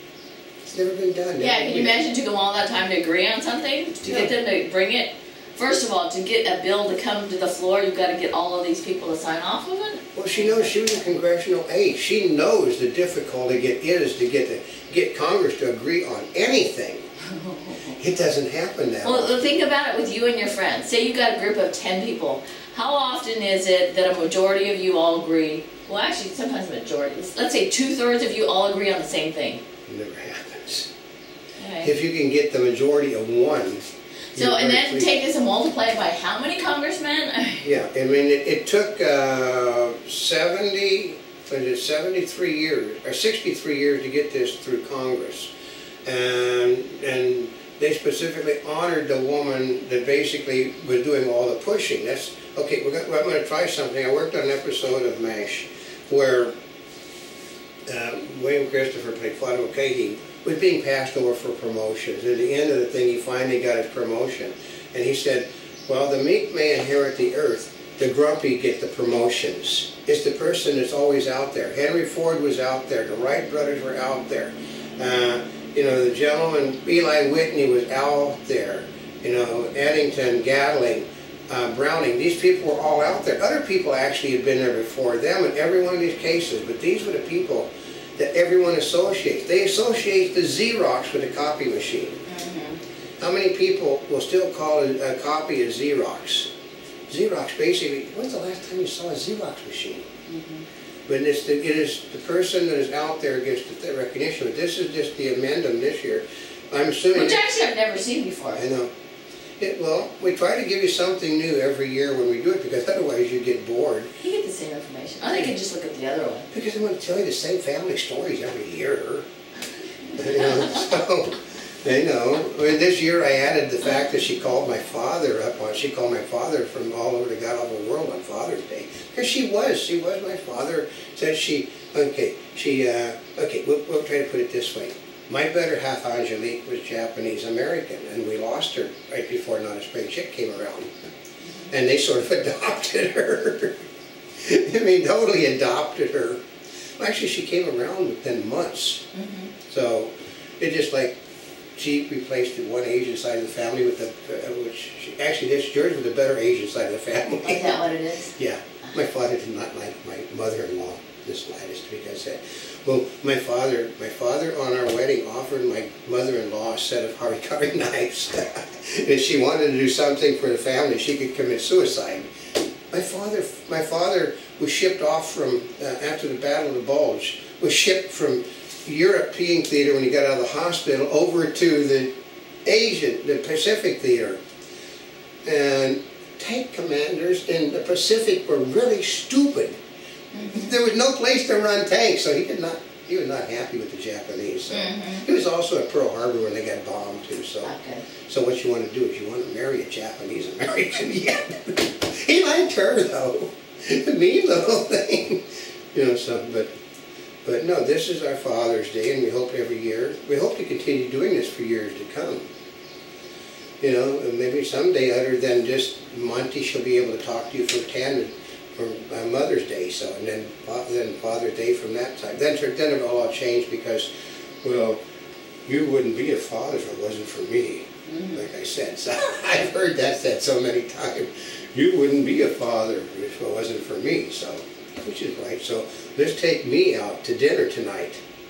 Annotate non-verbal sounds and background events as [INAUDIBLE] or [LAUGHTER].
It's never been done. Yeah, can you imagine to go all that time to agree on something? To yeah. get them to bring it? First of all, to get a bill to come to the floor, you've got to get all of these people to sign off of it? Well, she knows she was a congressional aide. She knows the difficulty it is to get, the, get Congress to agree on anything. It doesn't happen now. Well, think about it with you and your friends. Say you've got a group of 10 people. How often is it that a majority of you all agree? Well, actually, sometimes a majority. Let's say two-thirds of you all agree on the same thing. It never happens. Okay. If you can get the majority of one, so, and then pleased. take this and multiply it by how many congressmen? [LAUGHS] yeah, I mean, it, it took uh, 70, what is it, 73 years, or 63 years to get this through Congress and and they specifically honored the woman that basically was doing all the pushing. That's okay. We're going, I'm going to try something. I worked on an episode of MASH where uh, William Christopher played Father Mulcahy was being passed over for promotions. At the end of the thing, he finally got his promotion, and he said, "Well, the meek may inherit the earth." The grumpy get the promotions. It's the person that's always out there. Henry Ford was out there. The Wright brothers were out there. Uh, you know, the gentleman, Eli Whitney was out there, you know, Eddington, Gatling, uh, Browning, these people were all out there. Other people actually had been there before them in every one of these cases, but these were the people that everyone associates. They associate the Xerox with the copy machine. Mm -hmm. How many people will still call a, a copy a Xerox? Xerox basically, when's the last time you saw a Xerox machine? Mm -hmm. But it's the, it is the person that is out there gets the recognition. But this is just the amendment this year. I'm assuming. Which actually I've never seen before. I know. It, well, we try to give you something new every year when we do it, because otherwise you get bored. You get the same information. I think I just look at the other one. Because I'm gonna tell you the same family stories every year. [LAUGHS] You know, so, I know, I mean, this year I added the fact that she called my father up on, she called my father from all over the god awful world on Father's Day. Because she was, she was my father, said she, okay, she, uh, okay, we'll, we'll try to put it this way. My better half Angelique was Japanese American, and we lost her right before Not a Spring Chick came around. And they sort of [LAUGHS] adopted her. I mean, totally adopted her. Actually, she came around within months. Mhm. So it just like she replaced the one Asian side of the family with the, uh, which she, actually this George with the better Asian side of the family. Is that what it is? [LAUGHS] Yeah, my father did not like my mother-in-law the slightest because I, well, my father, my father on our wedding offered my mother-in-law a set of harikari [LAUGHS] knives. [LAUGHS] if she wanted to do something for the family, she could commit suicide. My father, my father was shipped off from uh, after the Battle of the Bulge. Was shipped from European theater when he got out of the hospital over to the Asian, the Pacific theater. And tank commanders in the Pacific were really stupid. There was no place to run tanks, so he did not. He was not happy with the Japanese. So. Mhm. He was also at Pearl Harbor when they got bombed too. So, Okay. so what you want to do is you want to marry a Japanese American. [LAUGHS] yeah, he liked her though. [LAUGHS] The mean little thing, you know. So, but, but no, this is our Father's Day, and we hope every year. We hope to continue doing this for years to come. You know, maybe someday, other than just Monty, she'll be able to talk to you for ten for uh, Mother's Day. So, and then then Father's Day from that time. Then then it'll all change because, well, you wouldn't be a father if it wasn't for me. Like I said, [LAUGHS] so I've heard that said so many times. You wouldn't be a father if it wasn't for me. So, which is right. So let's take me out to dinner tonight.